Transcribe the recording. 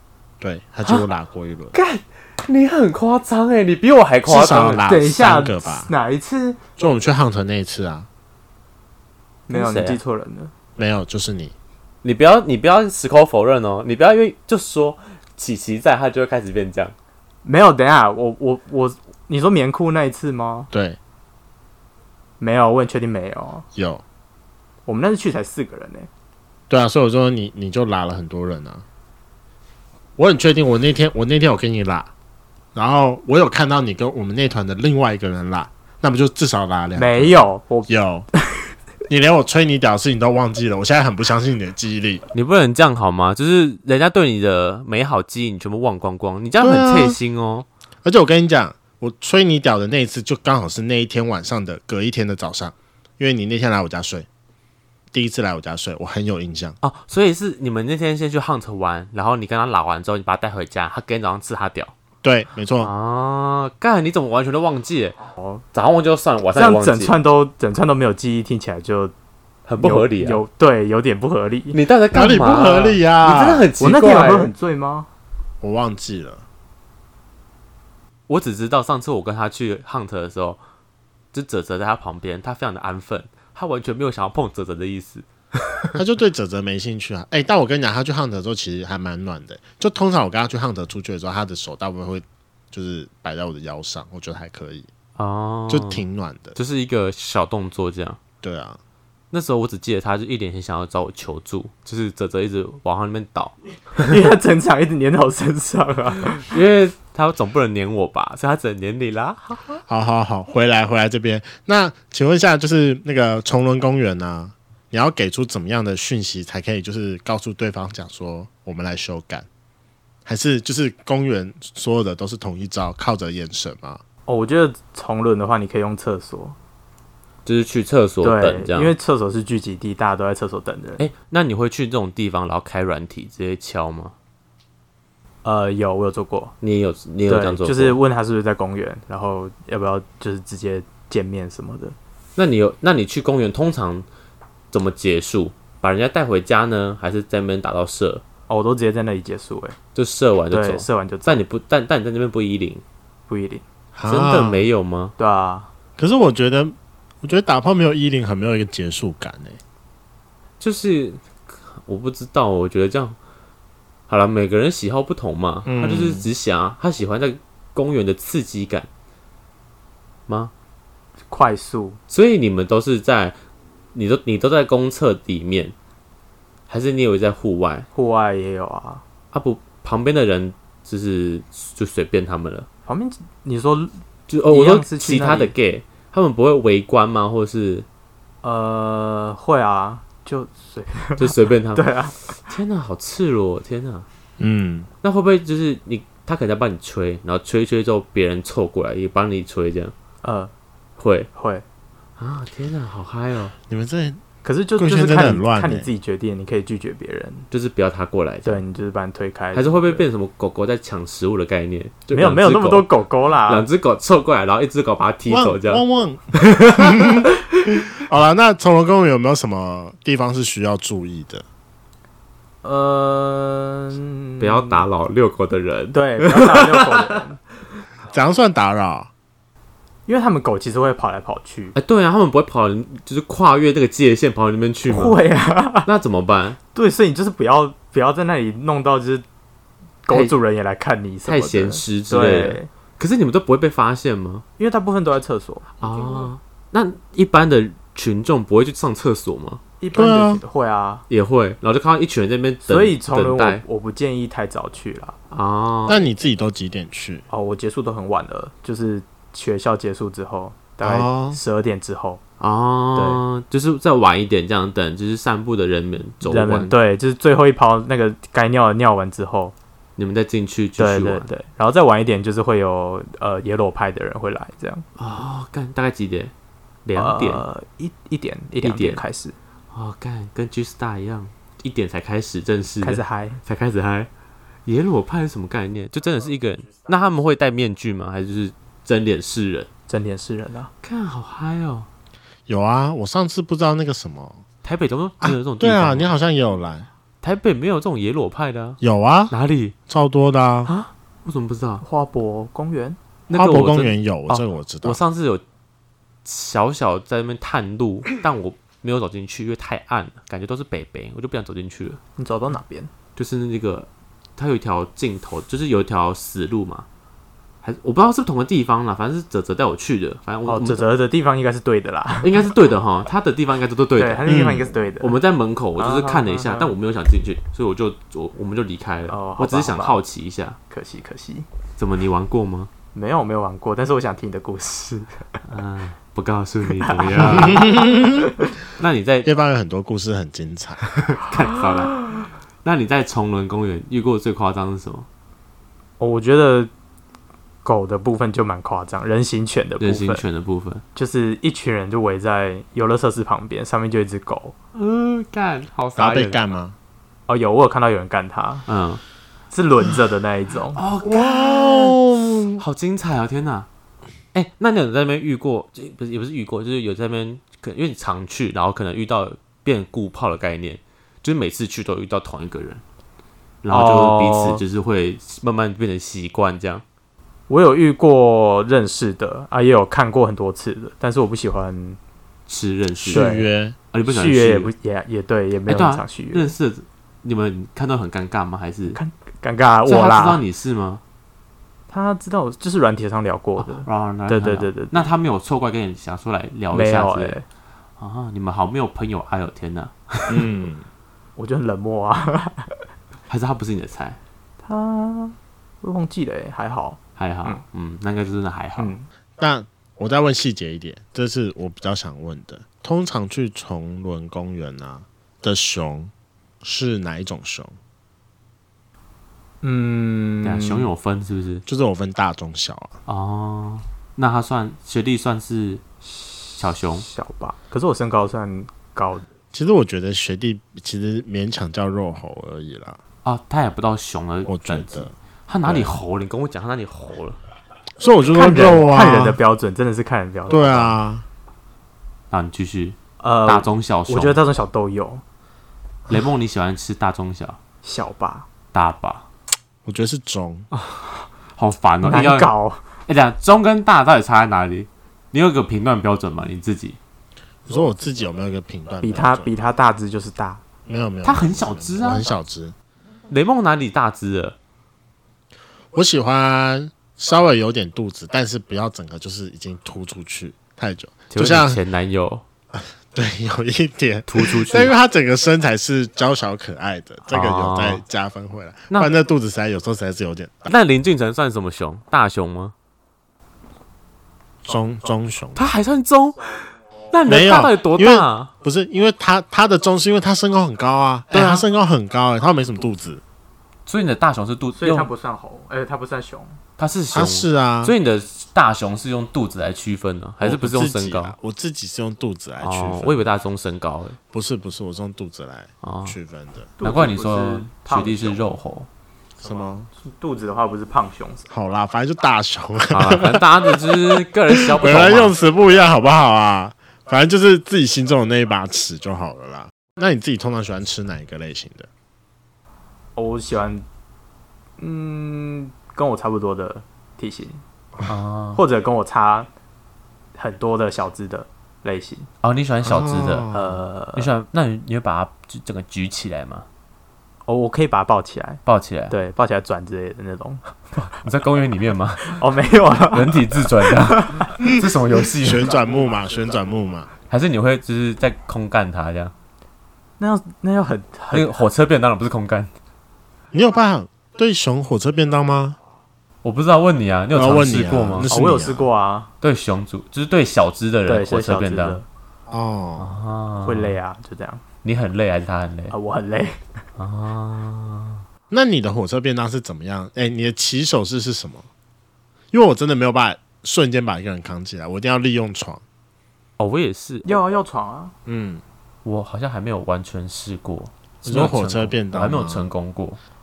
对他几啊乎拉过一轮，干，你很夸张哎，你比我还夸至少张啊拉等一下三个吧。哪一次就我们去 hunt 那一次啊，没有那是谁你啊记错人了，没有，就是你。你不要，你不要矢口否认哦，你不要因为就说琪琪在，他就会开始变这样。没有等一下我我我你说棉裤那一次吗？对，没有，我很确定没有，有，我们那次去才四个人呢、对啊，所以我说你你就拉了很多人啊。我很确定，我那天我那天有跟你拉，然后我有看到啊你跟我们那团的另外一个人拉，那不就至少拉两个？没有我有，你连我吹你屌的事情都忘记了，我现在很不相信你的记忆力。你不能这样好吗？就是人家对你的美好记忆，你全部忘光光，你这样对啊很切心哦。而且我跟你讲，我吹你屌的那一次，就刚好是那一天晚上的隔一天的早上，因为你那天来我家睡，第一次来我家睡，我很有印象。啊哦，所以是你们那天先去 hunt 玩，然后你跟他拉完之后，你把他带回家，他隔天早上吃他屌对，没错，啊！干，你怎么完全都忘记？哦，早上忘记就算了，晚这上也样忘整记，串都整串都没有记忆，听起来就很不合理有啊！有对，有点不合理。你到底哪在干里不嘛啊？合理你真的啊？很奇我那天有喝怪很。醉吗？ 我忘记了，我只知道上次我跟他去 hunt 的时候，就泽泽在他旁边，他非常的安分，他完全没有想要碰泽泽的意思。他就对泽泽没兴趣啊。哎、但我跟你讲，他去 hunt 的时候其实还蛮暖的。就通常我跟他去 hunt 出去的时候，他的手大部分会就是摆在我的腰上，我觉得还可以，哦就挺暖的。就是一个小动作这样。对啊，那时候我只记得他就一脸很想要找我求助，就是泽泽一直往他那边倒，因为他整场一直粘到我身上啊。 因为他总不能黏我吧，所以他只能黏你啦。好好好，回来回来这边。那请问一下，就是那个崇伦公园呢、啊你要给出怎么样的讯息才可以，就是告诉对方讲说我们来修改，还是就是公园所有的都是同一招，靠着眼神吗？哦，我觉得重轮的话，你可以用厕所，就是去厕所对等，这样。因为厕所是聚集地，大家都在厕所等人。哎、那你会去这种地方，然后开软体直接敲吗？呃，有我有做过，你也有你也有这样对，做就过？是问他是不是在公园，然后要不要就是直接见面什么的。那你有那你去公园通常怎么结束？把人家带回家呢，还是在那边打到射？哦，我都直接在那里结束、哎，就射完就对，走？射完就走，但你不但但你在那边不依领，不一定。真的、没有吗？对啊，可是我觉得，我觉得打炮没有衣领很没有一个结束感欸诶、就是我不知道，我觉得这样好了，每个人喜好不同嘛，嗯他就是只想他喜欢在公园的刺激感吗？快速所以你们都是在你都你都在公厕里面，还是你有在户外？户外也有啊。啊不，旁边的人就是就随便他们了，旁边你说就哦，一我样说是去其他的那里 gay，他们不会围观吗？或者 是呃会啊，就随 就随便他们？对啊，天哪，好赤裸！天哪，嗯，那会不会就是你他可能在帮你吹，然后吹一吹之后别人凑过来也帮你吹这样？呃会会。啊，天哪，好嗨哦！你们这可是就贵就圈是真的看很你乱看你欸自己决定，你可以拒绝别人，就是不要他过来这对样，你就是把你推开，还是会不会变什么狗狗在抢食物的概念？就没有没有那么多啊狗，狗狗啦两，只狗凑过来，然后一只狗把它踢走汪这样。汪汪。 好了，那崇伦公园有没有什么地方是需要注意的？呃，不要打扰遛狗的人，对，不要打遛狗的人， 怎样算打扰？因为他们狗其实会跑来跑去，哎，对啊，他们不会跑，就是跨越这个界限跑到那边去吗？会啊，那怎么 办？对，所以你就是不要不要在那里弄到就是狗主人也来看你什么太的，闲湿之类的。对，可是你们都不会被发现吗？因为大部分都在厕所，哦，那一般的群众不会去上厕所吗？一般对啊的会啊，也会，然后就看到一群人在那边等，所以从等轮待我我不建议太早去啦，哦，那你自己都几点去？哦，我结束都很晚了，就是学校结束之后，大哦概十二点之后，哦，就是再晚一点这样等，就是散步的人们走人们完，对，就是最后一泡那个该尿的尿完之后，你们再进去继续对玩。对对，然后再晚一点就是会有呃野裸派的人会来，这样哦，干大概几点？两点。呃、一一点一两点点开始哦，干跟 G Star 一样，一点才开始正式的，开始嗨，才开始嗨。野裸派是什么概念？就真的是一个人？那他们会戴面具吗？还是就是真脸示人？整点是人啊，看，好嗨哦！有啊，我上次不知道那个什么，台北怎么真的有这种哦地对方啊，吗你好像也有来，台北没有这种野裸派的、啊，有啊，哪里？超多的啊。我怎么不知道？花博公园那花个博我公真，园有，我哦这个我知道我。上次有小小在那边探路，但我没有走进去，因为太暗了，感觉都是北北，我就不想走进去了。你走到哪边？就是那个，它有一条尽头，就是有一条死路嘛，还是我不知道是不是同个地方啦，反正是泽泽带我去的，反正我哦我，们泽泽的地方应该是对的啦，应该是对的哈，他的地方应该都都对的。他那地方嗯应该是对的。我们在门口，我就是看了一啊下啊啊，但我没有想进去，所以我就我我们就离开哦好了吧。我只是想好吧好奇一下，可惜可惜，怎么你玩过吗？没有没有玩过，但是我想听你的故事。嗯，不告诉你怎么 样。 那你在夜半有很多故事很精 彩。看糟了？那你在崇伦公园遇过最夸张是什么？哦，我觉得狗的部分就蛮夸张，人形犬的部人形分犬的部分。就是一群人就围在游乐设施旁边，上面就一只狗。呃嗯，干好然后傻被眼。干吗？哦，有我有看到有人干它，嗯，是轮着的那一种。哦，哦，好精彩哦！天哪，哎、那你有在那边遇过？就不是也不是遇过，就是有在那边，可因为你常去，然后可能遇到变故炮的概念，就是每次去都遇到同一个人，然后就哦彼此就是会慢慢变成习惯这样。我有遇过认识的啊，也有看过很多次的，但是我不喜欢是认识续的，对约啊，你不喜欢续约，也不也也对，也没哎有对啊很常续约，认识的，你们看到很尴尬吗？还是看尴尬啊所以我他知道啦。你是吗？他知道我就是软体上聊过的，啊，对对对对对那他没有凑过来跟你想说来聊一没下有之哎、类的啊？你们好没有朋友爱哦！天哪，嗯，我就很冷漠啊。 还是他不是你的菜？他我忘记了、欸，还好，还好，嗯那应该真的还好。嗯，那我再问细节一点，这是我比较想问的。通常去崇伦公园啊的熊是哪一种熊？对啊，嗯，熊有分是不是？就是我分大中小啊。哦，那他算学历算是小熊小吧，可是我身高算高的，其实我觉得学弟其实勉强叫肉猴而已啦，啊，他也不到熊的我觉等级得。他哪里猴了？你跟我讲他哪里猴了？所以我就说看人肉啊，看人的标准真的是看人标准，对，啊，那啊你继续，呃，大中小熊。我觉得大中小都有，雷梦你喜欢吃大中小小吧，大吧？我觉得是中，好烦哦！难要搞，哎，讲、中跟大到底差在哪里？你有个评断标准吗？你自己？你说我自己有没有一个评断标准？比他比他大只就是大，没有没有，他很小只啊我很小只。雷梦哪里大只了？我喜欢稍微有点肚子，但是不要整个就是已经凸出去太久，就请问像你前男友对有一点。突出去但因为他整个身材是娇小可爱的，这个有在加分回来。哦那不然那肚子实在有时候实在是有点大， 那林俊成算什么熊？大熊吗？中中熊他还算中？那你没的有大到底多大、啊？不是因为他他的中是因为他身高很高啊，对啊哎他身高很高哎、他没什么肚子，所以你的大熊是肚，用算猴，哎、他不算熊，它是熊，他是啊，所以你的大熊是用肚子来区分的、还是不是用我自身己高？啊我自己是用肚子来区分，哦，我以为大中身高诶、不是不是，我是用肚子来哦，区分的。难怪你说学弟是肉猴。什么？肚子的话不是胖熊，好啦，反正就大熊啊，好了，反正大家的就是个人小不 本同来用嘛。词不一样，好不好啊？反正就是自己心中的那一把尺就好了啦。那你自己通常喜欢吃哪一个类型的？哦我喜欢，嗯，跟我差不多的体型，哦或者跟我差很多的小只的类型，哦，你喜欢小只的，哦呃你，喜欢？那你你会把它就整个举起来吗？哦，我可以把它抱起来，抱起来？对，抱起来转之类的那种，你在公园里面吗？ 哦，没有啊，人体自转的？ 这什么游戏？旋转木马，旋转木马，还是你会就是在空干它这样？那要那要很很哦那个火车便当了不是空干？你有办法对熊火车便当吗？我不知道，问你啊，你有我要尝问你试啊过吗那？哦是我有你啊试过啊，对熊族，就是对小只的人对，火是车小便只当的哦，啊，会累啊，就这样你很累还是他很累啊，我很累， 啊？那你的火车便当是怎么样？哎、你的起手式是什么？因为我真的没有办法瞬间把一个人扛起来，我一定要利用床。哦，我也是，要啊要闯啊，嗯，我好像还没有完全试过。你没有说火车成功便当我还没有吗成功过。